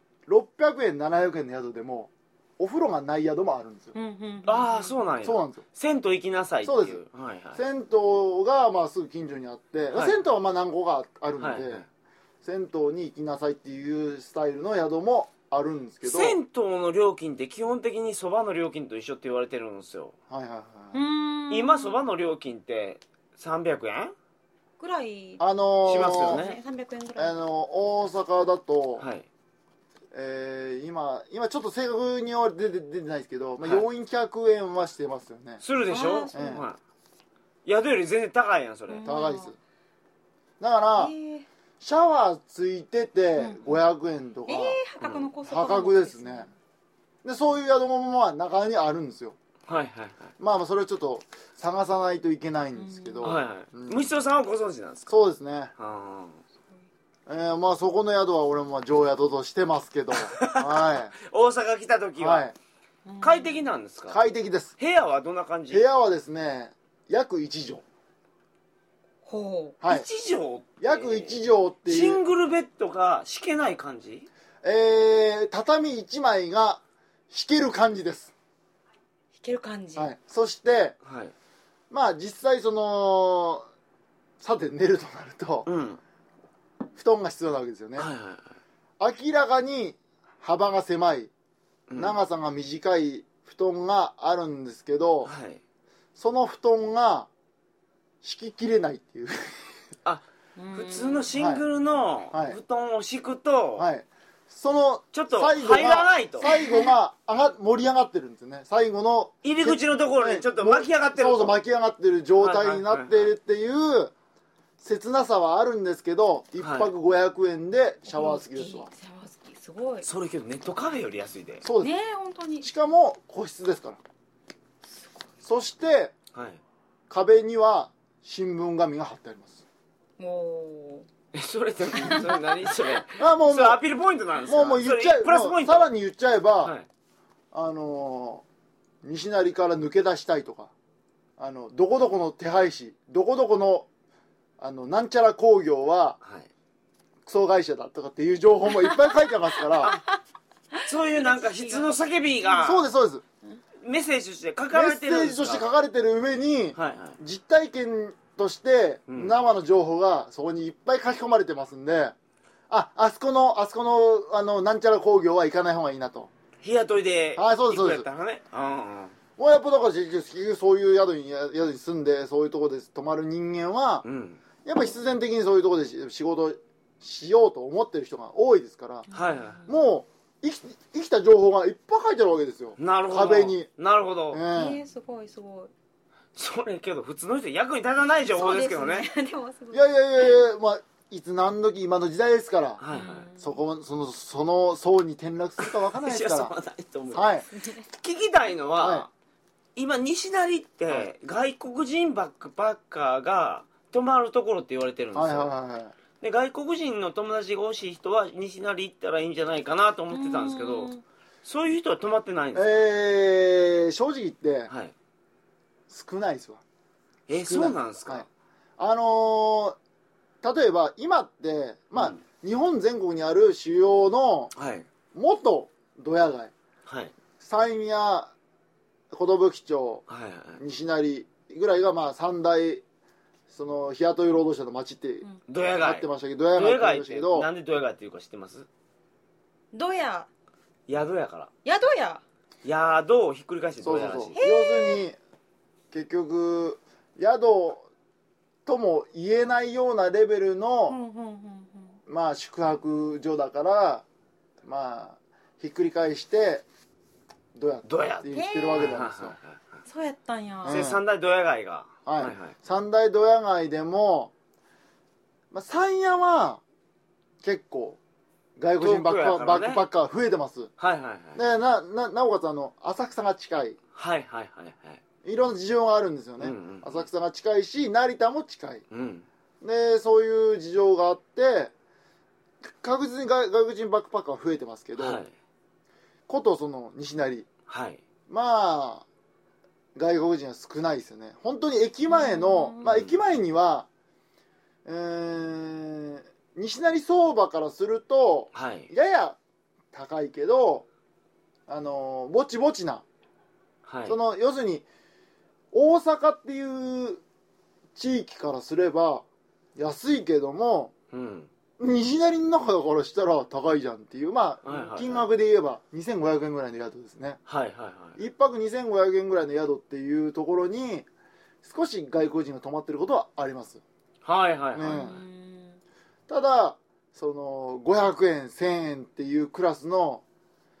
600円700円の宿でもお風呂がない宿もあるんですよ、うんうんうんああそうなんやそうなんですよ銭湯行きなさいっていうそうではいはい銭湯がまあすぐ近所にあって、はい銭湯はまあ何個かあるんで、はいはい銭湯に行きなさいっていうスタイルの宿もあるんですけど銭湯の料金って基本的にそばの料金と一緒って言われてるんですよはいはいはうい、ーん今そばの料金って300円ぐらいあのーしますよね300円ぐらいあの大阪だと、はいえー今今ちょっと正確には出て出てないですけど、まあ、はい400円はしてますよね、するでしょあーそうはい宿より全然高いやんそれ、うん高いですだからえーシャワーついててう500円とかえー、破格の高速破格ですねでそういう宿もまあ中にあるんですよはいはいまあまあそれをちょっと探さないといけないんですけど、はいはいはい、うん虫尾さんはご存知なんですかそうですねあえーまあそこの宿は俺もまあ常宿としてま すけどはー大阪来た時い、は、はい、快適なんですか、快適です部屋はどんな感じ部屋はですね約1ほ畳はい一畳って約1畳ってシいンう、グルベッドが敷けない感じえー畳1枚が引ける感じです、う弾ける感じ、はい、そしてはいまあ実際そのさて寝るとなるとうん布団が必要なわけですよねはいはいはい明らかに幅が狭いうん長さが短い布団があるんですけど、はいその布団が敷ききれないっていううん普通のシングルのはい布団を敷くと、はいそのちょっと最後が入らないと最後が上が盛り上がってるんですよね最後の入り口のところにちょっと巻き上がってるそうそとう巻き上がってる状態になっているっていう切なさはあるんですけど1泊500円でシャワー付きですわ、シャワー付きすごいそれけどネットカフェより安いでそうでねえ本当にすしかも個室ですからそしてはい壁には新聞紙が貼ってありますもえそれってそれ何 それあもうそれもアピールポイントなんですかうもうもう言っちゃそえれプラスポイントもうさらに言っちゃえば、はいあのー西成から抜け出したいとかあのどこどこの手配師どこどこのあのなんちゃら工業ははいクソ会社だとかっていう情報もいっぱい書いてますから そういうなんか悲痛の叫びがそうですそうですメッセージとして書メかれッセてるんーでジすとかして書かれてる上にはいはい実体験としてうん生の情報がそこにいっぱい書き込まれてますんでああそこのあそこのあのなんちゃら工業は行かない方がいいなと日雇いであそうです行くやったらねうんうんもうやっぱだから結局そういう宿に宿に住んでそういうところで泊まる人間はうんやっぱ必然的にそういうところでし仕事しようと思ってる人が多いですからはいはもう生き生きた情報がいっぱい書いてるわけですよ、いなるほど壁になるほど、えうえねえすごいすごいそれけど普通の人役に立たない情報ですけどねそうですね でもすごいいやいやいやいや、まあ、いつ何時今の時代ですからはいはいそこそのその層に転落するかわからないいでやすそうはかないと思う、らはい聞きたいのは、は今西成って外国人バックパッカーが泊まるところって言われてるんですよ、はいはいはいはいで外国人の友達が欲しい人は西成行ったらいいんじゃないかなと思ってたんですけどうんそういう人は泊まってないんですか、えー、正直言ってはい、少ないですわえ少そうなんですか、はいあのー例えば今ってまあ、うん日本全国にある主要のはい元ドヤ街はい山陰や寿町はいはい西成ぐらいがまあ三大その日雇い労働者の町ってドヤな街ってドましたけど、ドヤヤ街街っって言ていなましたけどんでドヤ街っていうか知ってますどや宿やから宿や宿をひっくり返してそドうそヤうらしそいう要するに結局宿とも言えないようなレベルうの、んうんうんうんまあ宿泊所だからまあひっくり返してドヤドヤって言ってるわけなんですよはいはいはいそうやったんや、で三大ドヤ街が、ははい、いはい三大ドヤ街でも、まあ、三夜は結構外国人バック遠くパ,、やからバッねクパッカー増えてますはいはいではいなななおかつあの浅草が近いはいはいはいはいいろんな事情があるんですよね、うんうん浅草が近いし成田も近いうんでそういう事情があって確実に外外国人バックパッカーは増えてますけど、はいことその西成はいまあ外国人は少ないですよね本当に駅前のうんまあ駅前にはえー西成相場からするとはいやや高いけどあのぼちぼちな、はいその要するに大阪っていう地域からすれば安いけどもうん西成の中だからしたら高いじゃんっていうまはいはいはあい金額で言えば2500円ぐらいの宿ですね、はいはいはい一泊2500円ぐらいの宿っていうところに少し外国人が泊まってることはありますはいはいはいねはいうんただその500円1000円っていうクラスの